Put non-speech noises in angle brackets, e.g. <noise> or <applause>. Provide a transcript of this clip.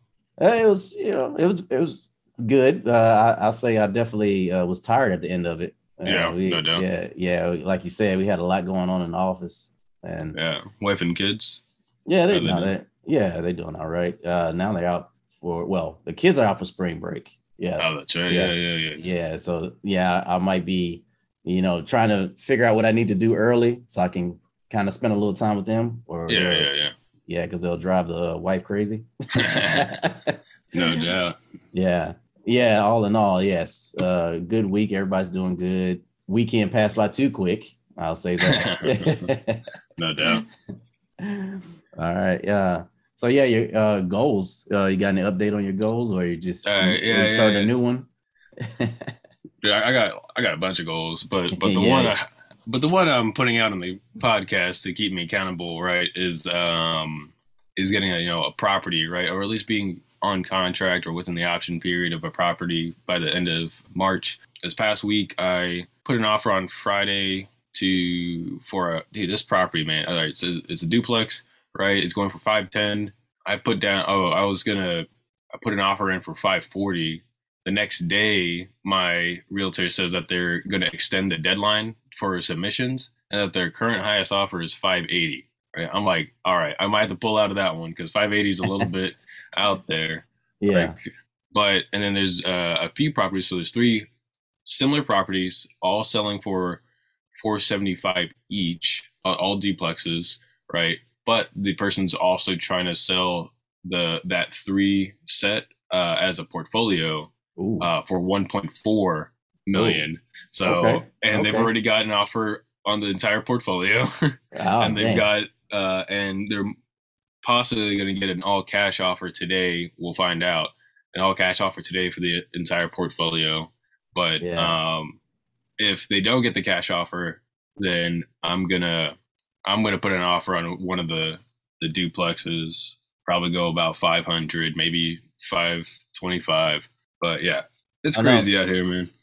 Uh, it was, you know, it was, it was good. Uh, I, I'll say I definitely uh, was tired at the end of it. Yeah, we- no doubt. Yeah. Yeah. Like you said, we had a lot going on in the office and Yeah, wife and kids. yeah, they, no, they, yeah, they're doing all right. Uh, now they're out for, well, the kids are out for spring break. Yeah. Oh, that's right. Yeah. Yeah, yeah, yeah. yeah so yeah i might be you know trying to figure out what i need to do early so i can kind of spend a little time with them or Yeah, yeah, yeah. yeah because they'll drive the uh, wife crazy <laughs> No doubt. yeah yeah all in all yes uh good week everybody's doing good weekend passed by too quick i'll say that <laughs> <laughs> No doubt. <laughs> all right yeah so yeah your uh goals uh you got any update on your goals or you just Uh, you- yeah, starting yeah, a yeah. new one <laughs> Yeah, I got I got a bunch of goals, but but the <laughs> one I, but the one I'm putting out on the podcast to keep me accountable, right, is um is getting a you know a property, right, or at least being on contract or within the option period of a property by the end of March. This past week, I put an offer on Friday to for a dude, this property, man. All right, so it's a duplex, right? It's going for five ten. I put down. Oh, I was gonna. I put an offer in for five forty the next day my realtor says that they're going to extend the deadline for submissions and that their current highest offer is 580 right i'm like all right i might have to pull out of that one because 580 is a little <laughs> bit out there yeah Like, but and then there's uh, a few properties so there's three similar properties all selling for 475 each all, all duplexes right but the person's also trying to sell the that three set uh, as a portfolio uh, for 1.4 million. So, Okay, and they've already got an offer on the entire portfolio, Oh, <laughs> and they've dang. got uh, and they're possibly going to get an all cash offer today. We'll find out an all cash offer today for the entire portfolio. But Yeah. um, if they don't get the cash offer, then I'm gonna I'm gonna put an offer on one of the the duplexes. Probably go about 500, maybe 525. But yeah, it's crazy out here, man.